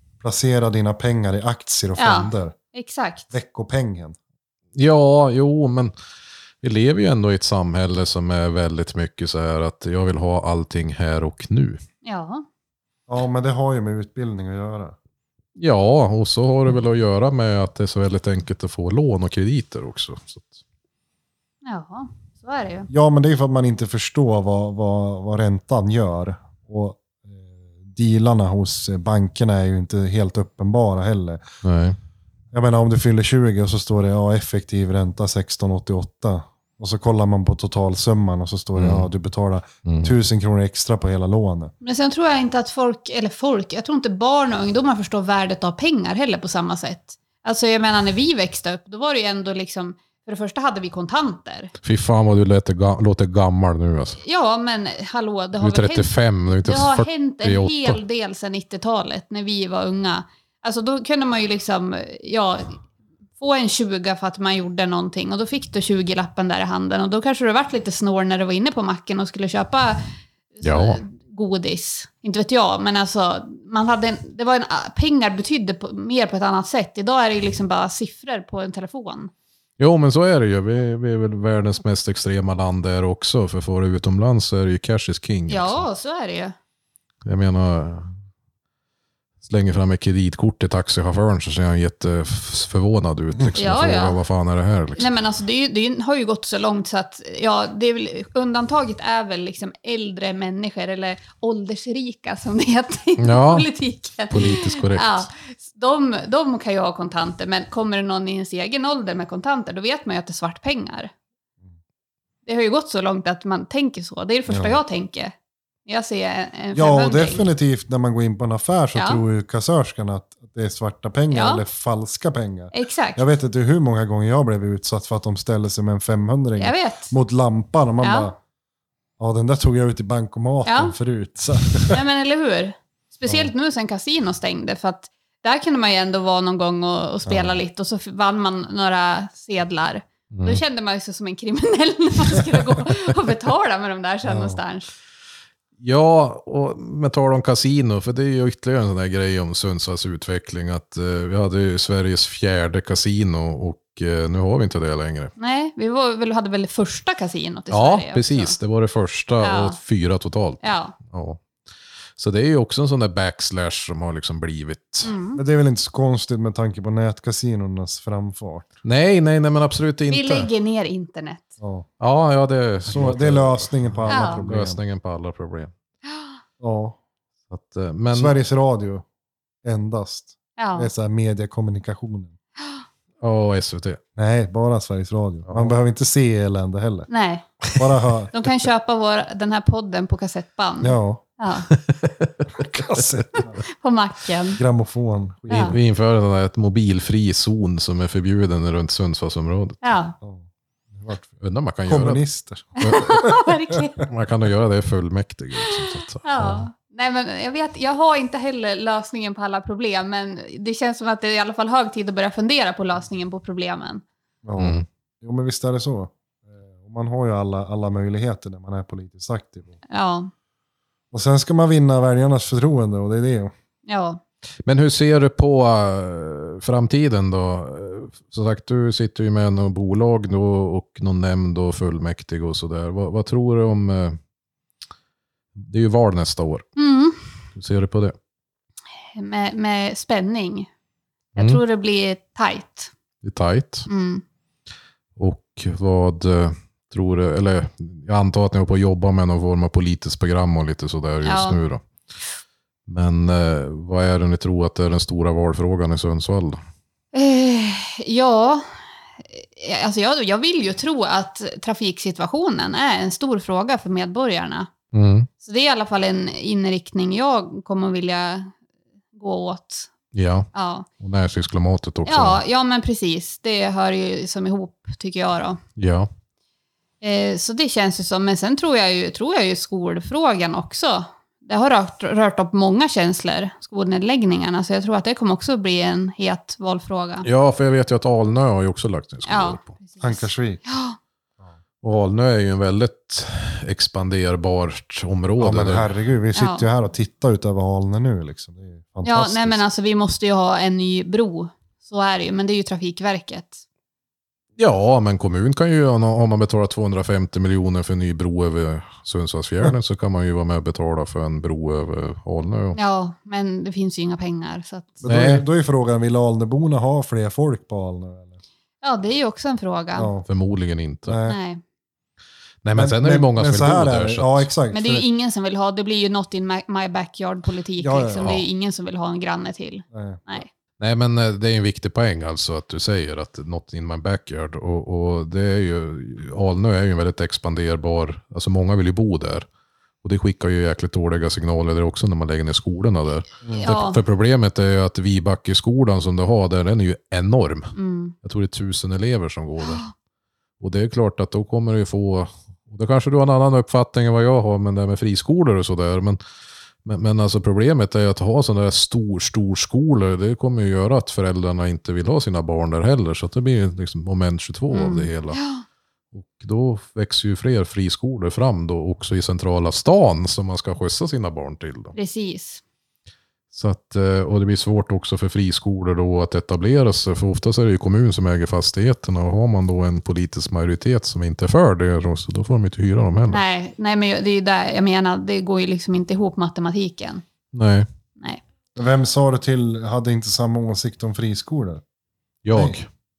Placera dina pengar i aktier och Ja. fonder. exakt. Veckopengen. Ja, jo, men vi lever ju ändå i ett samhälle som är väldigt mycket så här att jag vill ha allting här och nu. Ja, Ja men det har ju med utbildning att göra. Ja, och så har det väl att göra med att det är så väldigt enkelt att få lån och krediter också. Så att, ja, så är det ju. Ja men det är för att man inte förstår vad, vad, vad räntan gör. Och eh, dealarna hos eh, bankerna är ju inte helt uppenbara heller. nej. Jag menar om du fyller 20 och så står det ja, effektiv ränta 1688. Och så kollar man på totalsumman och så står det Mm. ja, du betalar Mm. 1000 kronor extra på hela lånet. Men sen tror jag inte att folk, eller folk, jag tror inte barn och ungdomar förstår värdet av pengar heller på samma sätt. Alltså jag menar när vi växte upp, då var det ju ändå liksom, för det första hade vi kontanter. Fy fan vad du låter, ga- låter gammal nu alltså. Ja, men hallå, det Du har är väl hänt 35, du är inte Det har ens 40. hänt en 48. hel del sedan 90-talet när vi var unga. Alltså då kunde man ju liksom, ja, få en 20 för att man gjorde någonting och då fick du 20-lappen där i handen och då kanske du varit lite snår när du var inne på macken och skulle köpa Ja. godis. Inte vet jag, men alltså man hade en, det var en, pengar betydde på, mer på ett annat sätt. Idag är det ju liksom bara siffror på en telefon. Jo, men så är det ju. Vi, vi är väl världens mest extrema land där också. För får du utomlands så är det ju cash is king. liksom. Ja, så är det ju. Jag menar, slänger fram ett kreditkort till taxichauffören så ser han jätteförvånad ut. Mm. Liksom, Ja, och frågar, ja. Vad fan är det här? Liksom. Nej men alltså det, är ju- det är- har ju gått så långt så att ja, det är väl, undantaget är väl liksom äldre människor eller åldersrika som det heter i Ja. politiken. Politiskt korrekt. Ja, de, de kan ju ha kontanter, men kommer det någon i ens egen ålder med kontanter, då vet man ju att det är svartpengar. Det har ju gått så långt att man tänker så. Det är det första Mm. Ja. jag tänker. Jag ser en- en Ja, och femhundring. definitivt när man går in på en affär så Ja. tror ju kassörskan att att det är svarta pengar Ja. eller falska pengar. Exakt. Jag vet inte hur många gånger jag blev utsatt för att de ställde sig med en 500 Jag vet. mot lampan och man Ja. bara, ja den där tog jag ut i bankomaten Ja. förut. Så. Ja, men eller hur? Speciellt nu sen kasino stängde, för att där kunde man ju ändå vara någon gång och, och spela Ja. lite och så f- vann man några sedlar. Mm. Då kände man ju sig som en kriminell när man skulle gå och betala med de där sen Ja. någonstans. Ja, och med tal om kasino, för det är ju ytterligare en sån där grej om Sundsvalls utveckling. Att eh, vi hade ju Sveriges fjärde kasino och eh, nu har vi inte det längre. Nej, vi var, väl, hade väl första kasinot i Ja, Sverige också. precis. Det var det första Ja. och fyra totalt. Ja. Ja. Så det är ju också en sån där backslash som har liksom blivit. Mm. Men det är väl inte så konstigt med tanke på nätkasinornas framfart. Nej, nej, nej, men absolut inte. Vi lägger ner internet. Ja. Ja, ja, det, Så det är lösningen på alla Ja. problem. lösningen på alla problem. Ja. Så Att, eh, men, Sveriges Radio endast. Det är Ja. så här mediekommunikationen. Ja, SVT. Nej, bara Sveriges Radio. Ja. Man behöver inte se elände heller. Nej, Bara höra. de kan köpa vår, den här podden på kassettband. Ja, Ja, kassett, på macken. grammofon. Vi, Ja. vi inför en där ett mobilfri zon som är förbjuden runt Sundsvallsområdet. Ja, Ja. Det vart Undrar om man kan göra det. Kommunister. verkligen. Man kan nog göra det i fullmäktige. Liksom, så att, Ja. Nej, men jag, vet, jag har inte heller lösningen på alla problem, men det känns som att det är i alla fall hög tid att börja fundera på lösningen på problemen. Ja. Mm. Jo, men visst är det så. Eh, och Man har ju alla, alla möjligheter när man är politiskt aktiv. Ja, Och sen ska man vinna väljarnas förtroende och det är det. ja. Men hur ser du på eh, framtiden då? Eh, Som sagt, du sitter ju med något bolag då och någon nämnd och fullmäktige och sådär. Vad, vad tror du om... eh, Det är ju val nästa år. Mm. Hur ser du på det? Med, med spänning. Jag Mm. tror det blir tajt. Det är tajt. Mm. Och vad eh, tror du, eller jag antar att ni håller på att jobba med någon form av politiskt program och lite sådär just Ja. nu då. Men eh, vad är det ni tror att är den stora valfrågan i Sundsvall? då? Eh, ja, Eh, alltså jag, jag vill ju tro att trafiksituationen är en stor fråga för medborgarna. Mm. Så det är i alla fall en inriktning jag kommer vilja gå åt. Ja, Ja. och näringslivsklimatet också. Ja, ja, men precis. Det hör ju som ihop, tycker jag. Då. ja. Eh, så det känns ju som, men sen tror jag ju, tror jag ju skolfrågan också. Det har rört, rört upp många känslor, skolnedläggningarna, så jag tror att det kommer också bli en het valfråga. Ja, för jag vet ju att Alnö har ju också lagt sin skola på. precis. Ankarsvik. Ja, Och Alnö är ju en väldigt expanderbart område. Ja, men där- herregud, vi sitter Ja. ju här och tittar ut över Alnö nu. Liksom. Det är ju ja fantastiskt. nej men alltså vi måste ju ha en ny bro. Så är det ju, men det är ju Trafikverket. Ja, men kommun kan ju, om man betalar 250 miljoner för en ny bro över Sundsvallsfjärden så kan man ju vara med och betala för en bro över Alnö. Ja, men det finns ju inga pengar. Så att, Men då, är, Nej. då är frågan, vill Alnöborna ha fler folk på Alnö? Eller? ja, det är ju också en fråga. Ja. Förmodligen inte. Nej, Nej. Nej. men, sen är det många som men vill så bo här är där. det. Så Ja, att- exakt. Men det är ju För- ingen som vill ha, det blir ju not in my, my backyard-politik. Ja, ja, liksom. ja. Det är ju ingen som vill ha en granne till. Nej. Nej. Nej, men eh, det är en viktig poäng alltså att du säger att not in my backyard. Och, och det är ju, Alnö är ju en väldigt expanderbar, alltså många vill ju bo där. Och det skickar ju jäkligt dåliga signaler där också när man lägger ner skolorna där. Mm, Ja. För, för problemet är ju att Vibackeskolan som du har där, den är ju enorm. Mm. Jag tror det är tusen elever som går där. Och det är klart att då kommer du ju få, och då kanske du har en annan uppfattning än vad jag har, men det här med friskolor och sådär. Men, men, men alltså problemet är ju att ha sådana där stor, stor skolor, det kommer ju göra att föräldrarna inte vill ha sina barn där heller. Så att det blir ju liksom moment 22 av Mm. det hela. Ja. Och då växer ju fler friskolor fram då också i centrala stan som man ska skjutsa sina barn till. Då. Precis. Så att, eh, och det blir svårt också för friskolor då att etablera sig, för oftast är det ju kommun som äger fastigheterna och har man då en politisk majoritet som inte är för det, då- så då får de inte hyra dem heller. Nej, nej, men det är ju där jag menar, det går ju liksom inte ihop matematiken. Nej. Nej. eh, Vem sa du till hade inte samma åsikt om friskolor? Jag. Nej.